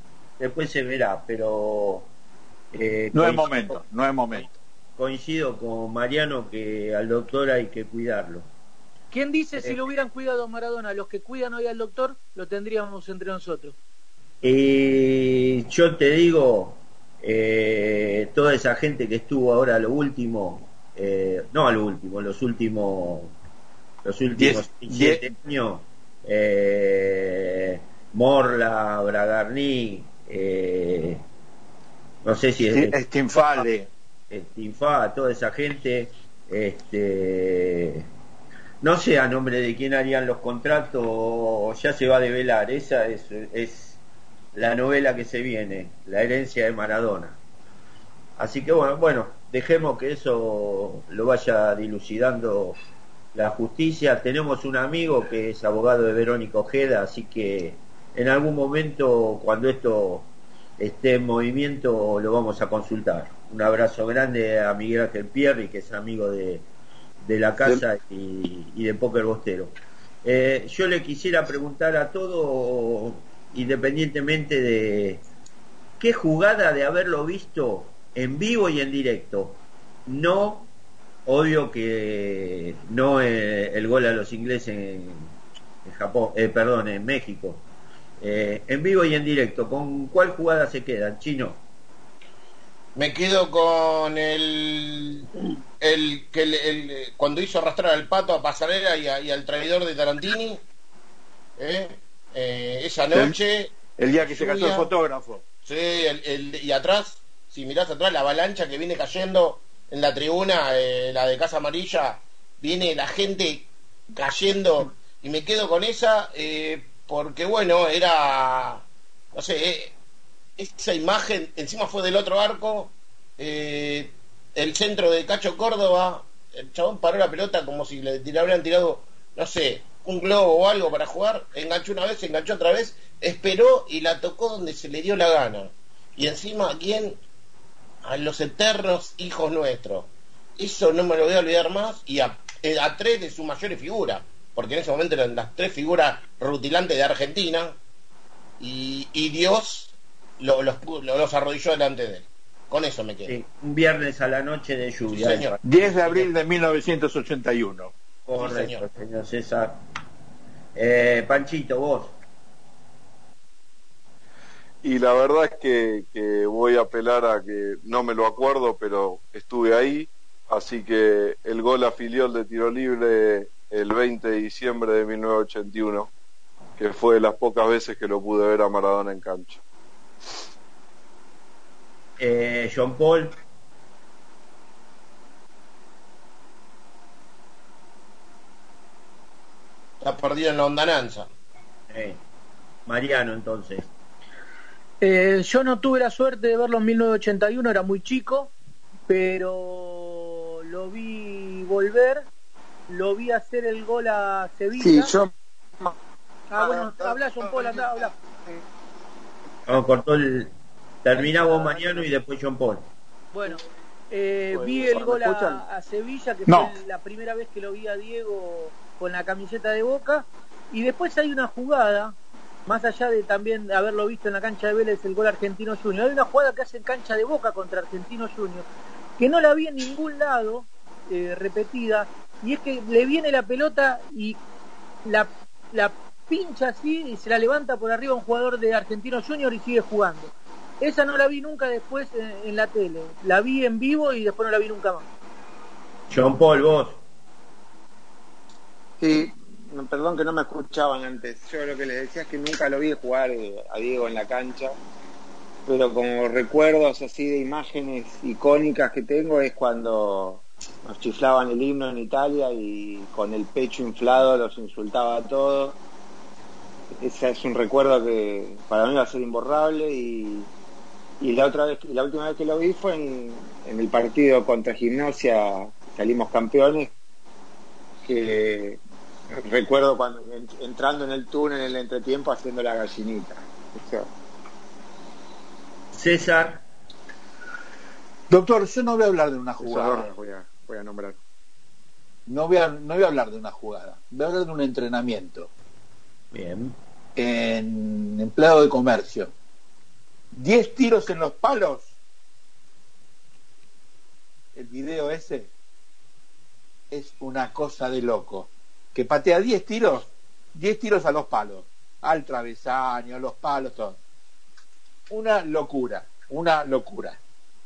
después se verá, pero... eh, No es momento, no es momento. Coincido con Mariano que al doctor hay que cuidarlo. ¿Quién dice si Eh. lo hubieran cuidado a Maradona? Los que cuidan hoy al doctor, lo tendríamos entre nosotros. Y yo te digo, eh, toda esa gente que estuvo ahora a lo último, eh, no a lo último, los últimos, los últimos Diez- siete años, eh, Morla, Bragarni, eh, no sé si Sti- Stinfale. Stinfa, toda esa gente, este, no sé a nombre de quién harían los contratos, ya se va a develar, esa es, es la novela que se viene, la herencia de Maradona. Así que bueno, bueno, dejemos que eso lo vaya dilucidando la justicia. Tenemos un amigo que es abogado de Verónica Ojeda, así que en algún momento cuando esto esté en movimiento lo vamos a consultar. Un abrazo grande a Miguel Ángel Pierri, que es amigo de, de la casa y, de Poker Bostero. Eh, yo le quisiera preguntar a todo, independientemente de qué jugada de haberlo visto en vivo y en directo, no, obvio que no eh, el gol a los ingleses en, en Japón, eh, perdón, en México, Eh, en vivo y en directo, ¿con cuál jugada se quedan, Chino? Me quedo con el, el que el- el- cuando hizo arrastrar al pato a Pasarela y, a- y al traidor de Tarantini. ¿eh? Eh, esa noche. El día que se casó el fotógrafo. Sí, el- el- y atrás, si mirás atrás, la avalancha que viene cayendo en la tribuna, eh, la de Casa Amarilla, viene la gente cayendo y me quedo con esa eh, porque, bueno, era, no sé, eh, esa imagen, encima fue del otro arco, eh, el centro de Cacho Córdoba, el chabón paró la pelota como si le habrían tirado, no sé, un globo o algo para jugar, enganchó una vez, enganchó otra vez, esperó y la tocó donde se le dio la gana. Y encima, ¿a quién? A los eternos hijos nuestros. Eso no me lo voy a olvidar más y a, eh, a tres de sus mayores figuras, porque en ese momento eran las tres figuras rutilantes de Argentina y, y Dios lo- los, pu- lo- los arrodilló delante de él. Con eso me quedo. Sí, un viernes a la noche de lluvia. Sí, señor. 10 de abril de 1981. Correcto, señor César. Eh, Panchito, vos. Y la verdad es que, que voy a apelar a que no me lo acuerdo, pero estuve ahí. Así que el gol a Filiol de tiro libre el 20 de diciembre de 1981, que fue de las pocas veces que lo pude ver a Maradona en cancha. Eh, John Paul. Está perdido en la ondananza. Eh, Mariano, entonces. Eh, yo no tuve la suerte de verlo en 1981, era muy chico, pero lo vi volver, lo vi hacer el gol a Sevilla. Sí, yo Ah, bueno, habla John Paul, anda, habla. No, cortó el. Termina vos, Mariano, y después John Paul. Bueno, eh, Bueno, vi el ¿me gol a, a Sevilla, que No. fue la primera vez que lo vi a Diego con la camiseta de Boca, y después hay una jugada, más allá de también haberlo visto en la cancha de Vélez, el gol Argentino Junior, hay una jugada que hace en cancha de Boca contra Argentino Junior, que no la vi en ningún lado eh, repetida, y es que le viene la pelota y la, la pincha así y se la levanta por arriba un jugador de Argentino Junior y sigue jugando. Esa no la vi nunca después en, en la tele. La vi en vivo y después no la vi nunca más. John Paul, vos. Sí, perdón que no me escuchaban antes. Yo lo que les decía es que nunca lo vi jugar eh, a Diego en la cancha, pero como recuerdos así de imágenes icónicas que tengo es cuando nos chiflaban el himno en Italia y con el pecho inflado los insultaba a todos. Ese es un recuerdo que para mí va a ser imborrable y, y la otra vez, la última vez que lo vi fue en, en el partido contra Gimnasia, salimos campeones, que recuerdo cuando entrando en el túnel en el entretiempo haciendo la gallinita. César. Doctor, yo no voy a hablar de una jugada. Voy a, nombrar. No voy, a, no voy a hablar de una jugada, voy a hablar de un entrenamiento. Bien. En empleado de comercio. Diez tiros en los palos. El video ese es una cosa de loco. Que patea 10 tiros, 10 tiros a los palos, al travesaño, a los palos, todo. Una locura, una locura.